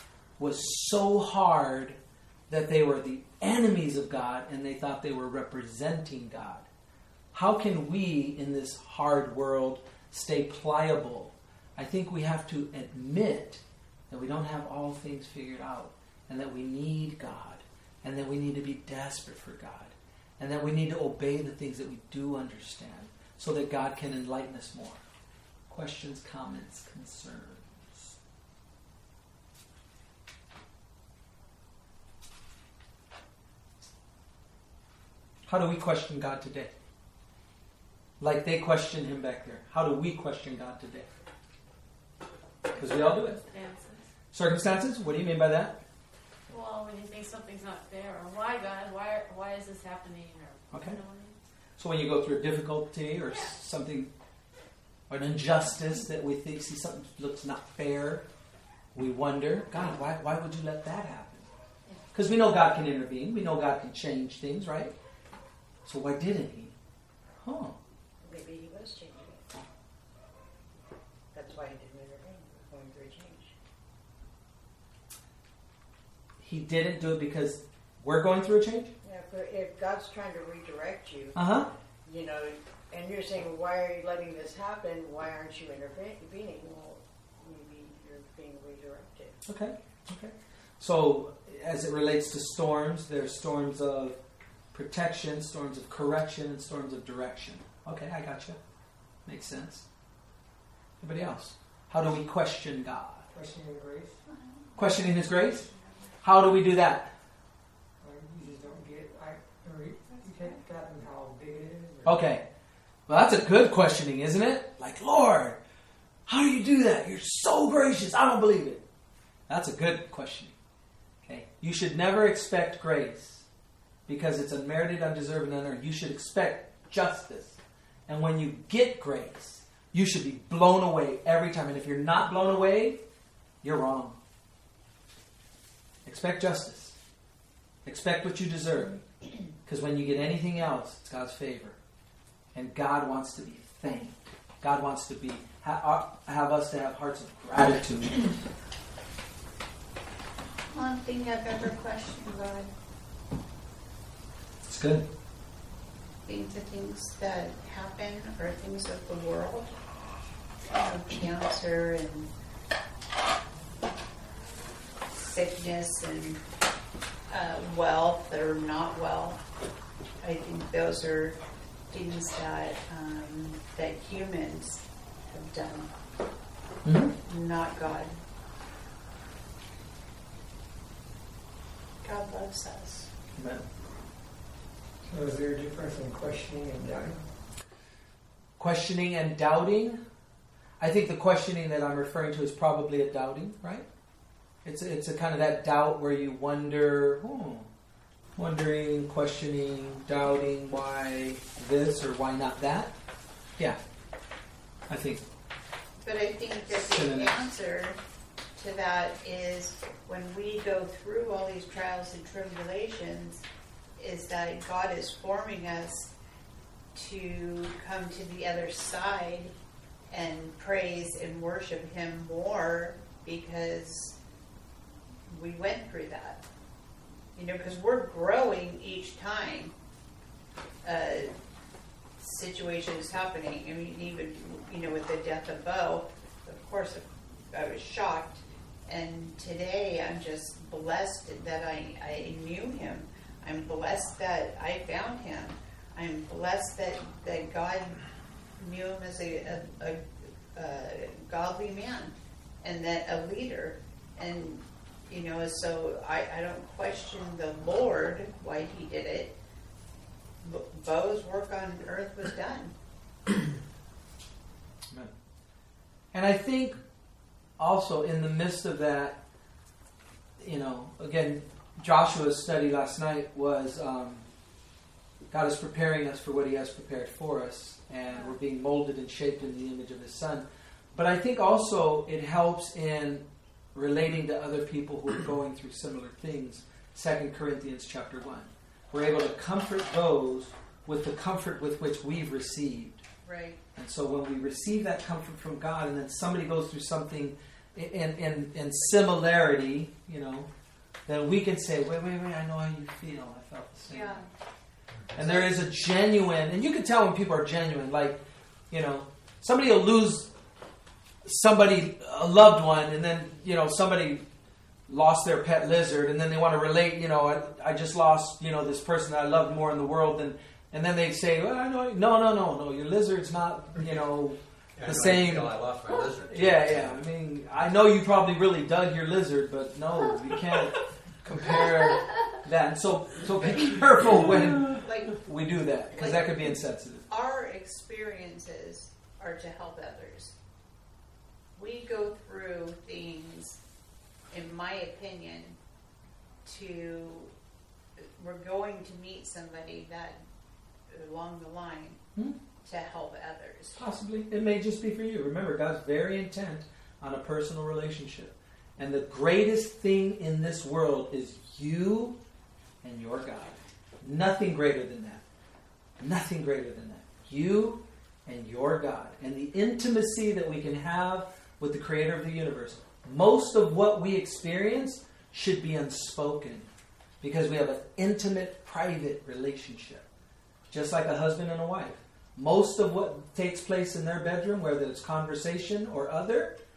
was so hard that they were the enemies of God and they thought they were representing God. How can we in this hard world stay pliable? I think we have to admit that we don't have all things figured out and that we need God and that we need to be desperate for God and that we need to obey the things that we do understand so that God can enlighten us more. Questions, comments, concerns? How do we question God today? Like they questioned him back there. How do we question God today? Because we all do it. Circumstances. Circumstances? What do you mean by that? Well, when you think something's not fair, or why God, why why is this happening, or Okay. you know I mean? So when you go through a difficulty or Yeah. something, or an injustice that we think see something looks not fair, we wonder, God, why, why would you let that happen? Because we know God can intervene. We know God can change things, right? So why didn't He? Huh? Maybe he was changing it. That's why he didn't intervene. We're going through a change. He didn't do it because we're going through a change? Yeah, if, if God's trying to redirect you, Uh huh. you know, and you're saying, why are you letting this happen? Why aren't you intervening? Well, maybe you're being redirected. Okay. Okay. So, as it relates to storms, there's storms of protection, storms of correction, and storms of direction. Okay, I got you. Makes sense. Anybody else? How do we question God? Questioning His grace. Questioning His grace? How do we do that? You just don't get. I, or you that and how big it is. Okay. Well, that's a good questioning, isn't it? Like, Lord, how do you do that? You're so gracious. I don't believe it. That's a good questioning. Okay. You should never expect grace because it's unmerited, undeserved, and unearned. You should expect justice. And when you get grace, you should be blown away every time. And if you're not blown away, you're wrong. Expect justice. Expect what you deserve. Because when you get anything else, it's God's favor. And God wants to be thanked. God wants to be ha- uh, have us to have hearts of gratitude. One thing I've ever questioned God It's good. Think the things that happen are things of the world, you know, cancer and sickness and uh, wealth or not wealth. I think those are things that um, that humans have done, Mm-hmm. not God. God loves us. Amen. So is there a difference in questioning and doubting? Questioning and doubting. I think the questioning that I'm referring to is probably a doubting, right? It's a, it's a kind of that doubt where you wonder, hmm, wondering, questioning, doubting why this or why not that. Yeah, I think But I think that the Synonyms. answer to that is when we go through all these trials and tribulations, is that God is forming us to come to the other side and praise and worship Him more because we went through that. You know, because we're growing each time a situation is happening. I mean, even, you know, with the death of Bo, of course, I was shocked. And today I'm just blessed that I, I knew him. I'm blessed that I found him. I'm blessed that, that God knew him as a, a, a, a godly man and that a leader. And, you know, so I, I don't question the Lord why he did it. Bo's work on earth was done. And I think also in the midst of that, you know, again, Joshua's study last night was um, God is preparing us for what He has prepared for us, and we're being molded and shaped in the image of His Son. But I think also it helps in relating to other people who are going through similar things. Second Corinthians chapter one, we're able to comfort those with the comfort with which we've received. Right. And so when we receive that comfort from God, and then somebody goes through something in, in, in similarity, you know, then we can say, wait, wait, wait, I know how you feel. I felt the same. Yeah. And there is a genuine, and you can tell when people are genuine. Like, you know, somebody will lose somebody, a loved one, and then, you know, somebody lost their pet lizard, and then they want to relate, you know, I, I just lost, you know, this person that I loved more in the world than. And then they say, well, I know, no, no, no, no, your lizard's not, you know, Yeah, the I know, I same. feel I lost my lizard. too. Yeah, yeah. I mean, I know you probably really dug your lizard, but no, you can't compare that. And so, so be careful when Like we do that because that could be insensitive. our experiences are to help others. We go through things, in my opinion, to we're going to meet somebody that along the line Hmm? to help others. Possibly, it may just be for you. Remember, God's very intent on a personal relationship, and the greatest thing in this world is you and your God. Nothing greater than that. Nothing greater than that. You and your God, and the intimacy that we can have with the Creator of the universe. Most of what we experience should be unspoken because we have an intimate, private relationship, just like a husband and a wife. Most of what takes place in their bedroom, whether it's conversation or other,